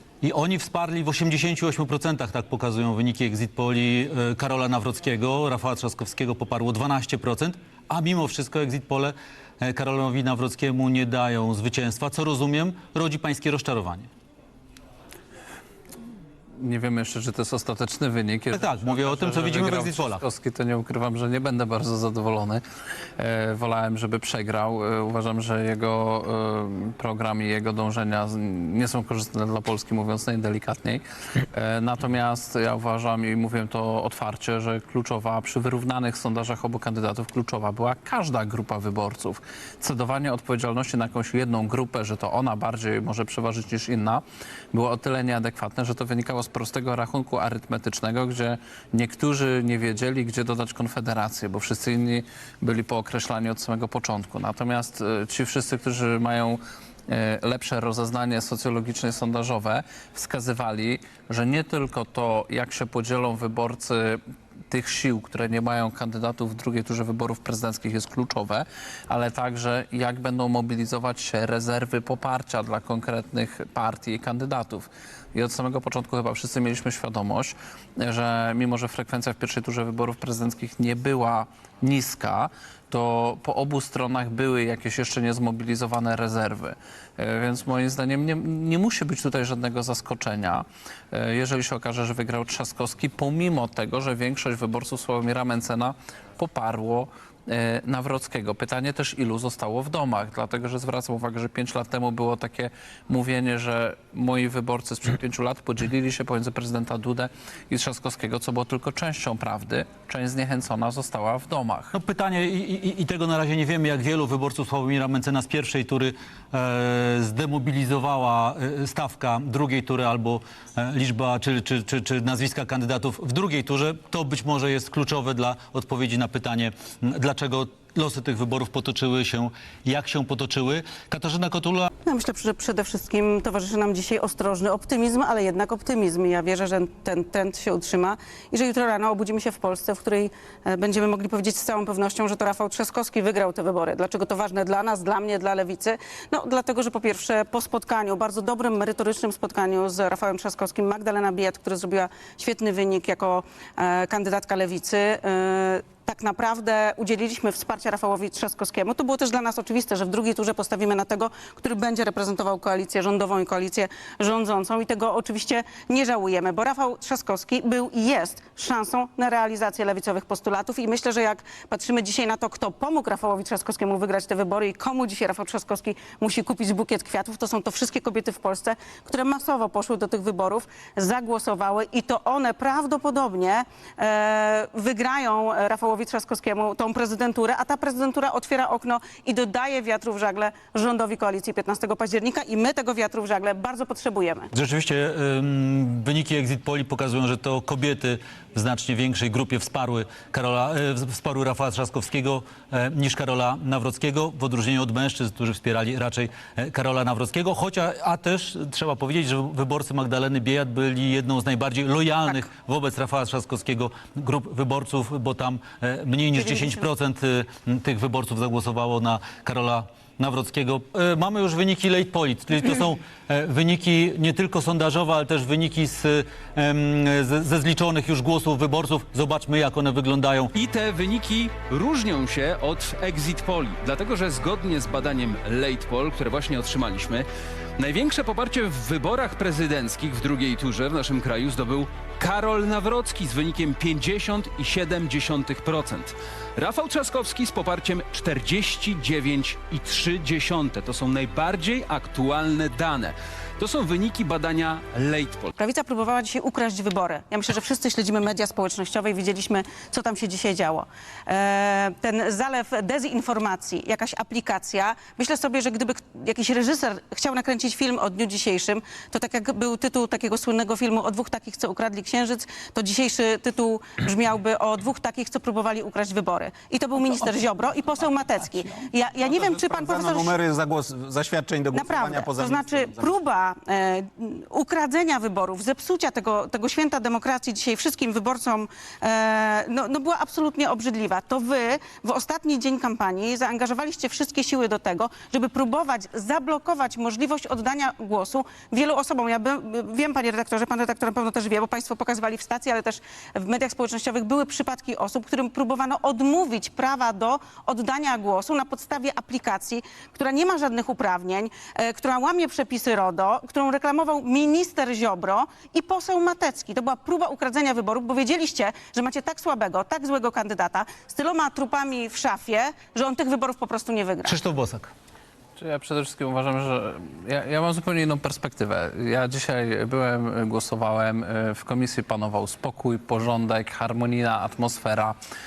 I oni wsparli w 88%, tak pokazują wyniki exit poli y, Karola Nawrockiego, Rafała Trzaskowskiego poparło 12%, a mimo wszystko exit pole y, Karolowi Nawrockiemu nie dają zwycięstwa, co rozumiem rodzi pańskie rozczarowanie. Nie wiemy jeszcze, czy to jest ostateczny wynik. Jeżeli tak, mówię o tym, co że widzimy w wygrał pollach. Trzaskowski, to nie ukrywam, że nie będę bardzo zadowolony. E, wolałem, żeby przegrał. E, uważam, że jego e, program i jego dążenia z- nie są korzystne dla Polski, mówiąc najdelikatniej. E, natomiast ja uważam i mówię to otwarcie, że kluczowa przy wyrównanych sondażach obu kandydatów kluczowa była każda grupa wyborców. Cedowanie odpowiedzialności na jakąś jedną grupę, że to ona bardziej może przeważyć niż inna, było o tyle nieadekwatne, że to wynikało z prostego rachunku arytmetycznego, gdzie niektórzy nie wiedzieli, gdzie dodać konfederację, bo wszyscy inni byli pookreślani od samego początku. Natomiast e, ci wszyscy, którzy mają e, lepsze rozeznanie socjologiczne i sondażowe, wskazywali, że nie tylko to, jak się podzielą wyborcy tych sił, które nie mają kandydatów w drugiej turze wyborów prezydenckich jest kluczowe, ale także jak będą mobilizować się rezerwy poparcia dla konkretnych partii i kandydatów. I od samego początku chyba wszyscy mieliśmy świadomość, że mimo, że frekwencja w pierwszej turze wyborów prezydenckich nie była niska, to po obu stronach były jakieś jeszcze niezmobilizowane rezerwy. E, Więc moim zdaniem nie, nie musi być tutaj żadnego zaskoczenia, e, jeżeli się okaże, że wygrał Trzaskowski, pomimo tego, że większość wyborców Sławomira Mencena poparło Nawrockiego. Pytanie też, ilu zostało w domach, dlatego że zwracam uwagę, że pięć lat temu było takie mówienie, że moi wyborcy sprzed pięciu lat podzielili się pomiędzy prezydenta Dudę i Trzaskowskiego, co było tylko częścią prawdy. Część zniechęcona została w domach. No pytanie, i, i, i tego na razie nie wiemy, jak wielu wyborców Sławomira Mencena z pierwszej tury e, zdemobilizowała e, stawka drugiej tury albo e, liczba czy, czy, czy, czy nazwiska kandydatów w drugiej turze. To być może jest kluczowe dla odpowiedzi na pytanie, m, dlaczego losy tych wyborów potoczyły się, jak się potoczyły. Katarzyna Kotula Ja myślę, że przede wszystkim towarzyszy nam dzisiaj ostrożny optymizm, ale jednak optymizm. Ja wierzę, że ten trend się utrzyma i że jutro rano obudzimy się w Polsce, w której e, będziemy mogli powiedzieć z całą pewnością, że to Rafał Trzaskowski wygrał te wybory. Dlaczego to ważne dla nas, dla mnie, dla Lewicy? No dlatego, że po pierwsze po spotkaniu, bardzo dobrym, merytorycznym spotkaniu z Rafałem Trzaskowskim, Magdalena Bijat, która zrobiła świetny wynik jako e, kandydatka Lewicy, e, tak naprawdę udzieliliśmy wsparcia Rafałowi Trzaskowskiemu. To było też dla nas oczywiste, że w drugiej turze postawimy na tego, który będzie reprezentował koalicję rządową i koalicję rządzącą i tego oczywiście nie żałujemy, bo Rafał Trzaskowski był i jest szansą na realizację lewicowych postulatów i myślę, że jak patrzymy dzisiaj na to, kto pomógł Rafałowi Trzaskowskiemu wygrać te wybory i komu dzisiaj Rafał Trzaskowski musi kupić bukiet kwiatów, to są to wszystkie kobiety w Polsce, które masowo poszły do tych wyborów, zagłosowały i to one prawdopodobnie e, wygrają e, Rafałowi Trzaskowskiemu tą prezydenturę, a ta prezydentura otwiera okno i dodaje wiatru w żagle rządowi koalicji 15 października i my tego wiatru w żagle bardzo potrzebujemy. Rzeczywiście ym, wyniki exit poli pokazują, że to kobiety w znacznie większej grupie wsparły, Karola, e, wsparły Rafała Trzaskowskiego e, niż Karola Nawrockiego, w odróżnieniu od mężczyzn, którzy wspierali raczej e, Karola Nawrockiego, chociaż a też trzeba powiedzieć, że wyborcy Magdaleny Biejat byli jedną z najbardziej lojalnych wobec Rafała Trzaskowskiego grup wyborców, bo tam mniej niż 10% e, tych wyborców zagłosowało na Karola Nawrockiego. E, Mamy już wyniki late polit, czyli to są e, wyniki nie tylko sondażowe, ale też wyniki z, z, ze zliczonych już głosów wyborców. Zobaczmy, jak one wyglądają. I te wyniki różnią się od exit poli, dlatego że zgodnie z badaniem late poll, które właśnie otrzymaliśmy, największe poparcie w wyborach prezydenckich w drugiej turze w naszym kraju zdobył Karol Nawrocki z wynikiem 50,7%. Rafał Trzaskowski z poparciem 49,3%. To są najbardziej aktualne dane. To są wyniki badania late poll. Prawica próbowała dzisiaj ukraść wybory. Ja myślę, że wszyscy śledzimy media społecznościowe i widzieliśmy, co tam się dzisiaj działo. E, ten zalew dezinformacji, jakaś aplikacja. Myślę sobie, że gdyby jakiś reżyser chciał nakręcić film o dniu dzisiejszym, to tak jak był tytuł takiego słynnego filmu o dwóch takich, co ukradli księżyc, to dzisiejszy tytuł brzmiałby o dwóch takich, co próbowali ukraść wybory. I to był minister Ziobro i poseł Matecki. Ja, ja nie wiem, czy pan profesor numery zagłos, zaświadczeń do głosowania Naprawdę. poza To znaczy próba e, ukradzenia wyborów, zepsucia tego, tego święta demokracji dzisiaj wszystkim wyborcom e, no, no była absolutnie obrzydliwa. To wy w ostatni dzień kampanii zaangażowaliście wszystkie siły do tego, żeby próbować zablokować możliwość oddania głosu wielu osobom. Ja by, wiem, panie redaktorze, pan redaktor na pewno też wie, bo państwo pokazywali w stacji, ale też w mediach społecznościowych były przypadki osób, którym próbowano odmówić prawa do oddania głosu na podstawie aplikacji, która nie ma żadnych uprawnień, e, która łamie przepisy RODO, którą reklamował minister Ziobro i poseł Matecki. To była próba ukradzenia wyborów, bo wiedzieliście, że macie tak słabego, tak złego kandydata z tyloma trupami w szafie, że on tych wyborów po prostu nie wygra. Krzysztof Bosak. Ja przede wszystkim uważam, że ja, ja mam zupełnie inną perspektywę. Ja dzisiaj byłem, głosowałem, e, w komisji panował spokój, porządek, harmonijna atmosfera.